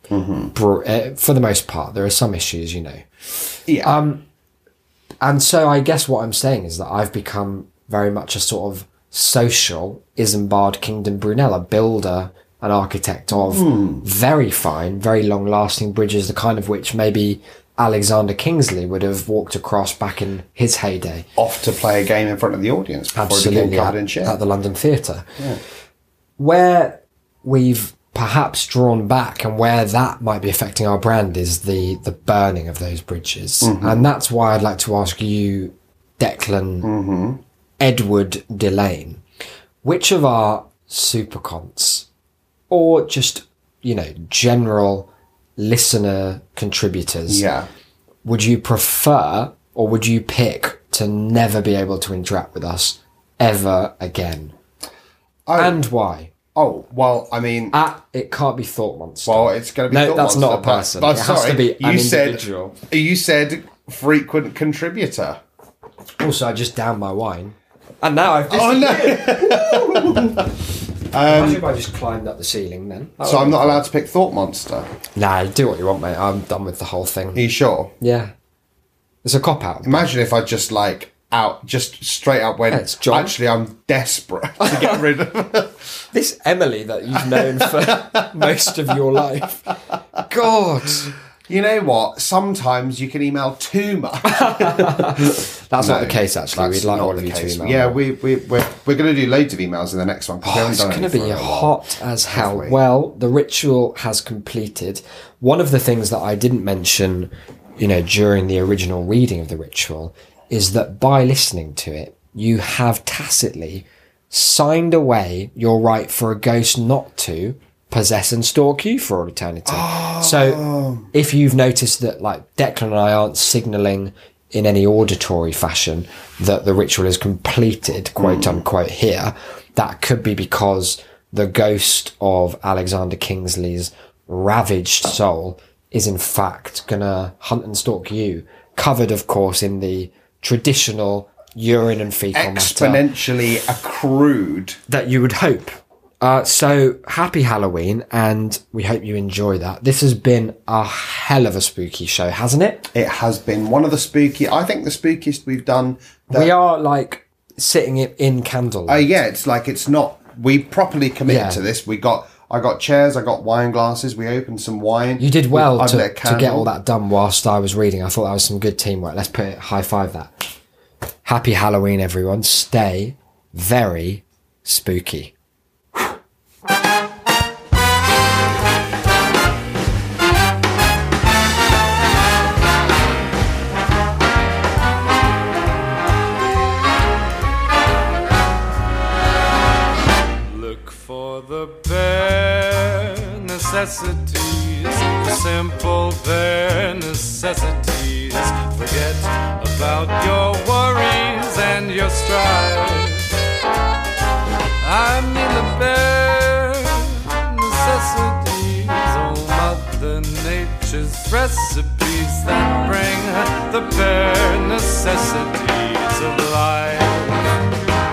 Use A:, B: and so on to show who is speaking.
A: Bro- uh, for the most part, there are some issues, you know.
B: Yeah.
A: um, And so I guess what I'm saying is that I've become very much a sort of social Isambard Kingdom Brunella builder and architect of very fine, very long lasting bridges, the kind of which maybe Alexander Kingsley would have walked across back in his heyday.
B: off to play a game in front of the audience before it
A: Absolutely.
B: became covered in
A: At,
B: shit.
A: at the London Theatre. Where we've perhaps drawn back and where that might be affecting our brand is the the burning of those bridges. And that's why I'd like to ask you, Declan Edward Delane, which of our supercons or just, you know, general listener contributors
B: yeah.
A: would you prefer or would you pick to never be able to interact with us ever again? And why?
B: Oh well, I mean,
A: At it can't be thought monster.
B: well, it's going to be.
A: Ah. No,
B: Thought
A: that's
B: Monster,
A: not a
B: but-
A: person.
B: but
A: It has
B: sorry,
A: to be an
B: you
A: individual.
B: Said, you said frequent contributor.
A: also, I just downed my wine, Um, and now I've just.
B: Oh no!
A: Imagine if I just climbed up the ceiling then.
B: so I'm not allowed to pick Thought Monster.
A: Nah, do what you want, mate. I'm done with the whole
B: Are
A: thing.
B: you sure?
A: Yeah, it's a cop out.
B: Imagine if I just like out, just straight up went.
A: That's John.
B: Actually, I'm desperate to get rid of.
A: This Emily that you've known for most of your life. God,
B: you know what? Sometimes you can email too much.
A: that's not
B: No,
A: the case. Actually,
B: that's
A: we'd like
B: not
A: all of
B: the
A: you to
B: case.
A: email.
B: Yeah,
A: me.
B: we, we, we're, we're going to do loads of emails in the next one. 'cause we
A: Oh,
B: haven't
A: it's
B: done
A: going to
B: any
A: be
B: for a little
A: hot as hell.
B: we?
A: Well, the ritual has completed. One of the things that I didn't mention, you know, during the original reading of the ritual is that by listening to it, you have tacitly signed away your right for a ghost not to possess and stalk you for all eternity. So if you've noticed that like Declan and I aren't signalling in any auditory fashion that the ritual is completed, quote unquote, here, that could be because the ghost of Alexander Kingsley's ravaged soul is in fact gonna hunt and stalk you, covered, of course, in the traditional urine and fecal
B: while.
A: matter
B: Exponentially accrued.
A: that you would hope. Uh, so happy Halloween, and we hope you enjoy that. This has been a hell of a spooky show, hasn't it?
B: It has been one of the spooky. I think the spookiest we've done. That,
A: we are like sitting it in candlelight.
B: uh, yeah, it's like it's not. We properly committed
A: Yeah.
B: to this. We got. I got chairs. I got wine glasses. We opened some wine.
A: you did well
B: I've
A: to,
B: lit a
A: to get all
B: candle.
A: that done whilst I was reading. I thought that was some good teamwork. Let's put it high five that. Happy Halloween, everyone. Stay very spooky.
C: Look for the bare necessities, simple bare necessities. Forget about your worries and your strife. I mean the bare necessities, oh Mother Nature's recipes that bring the bare necessities of life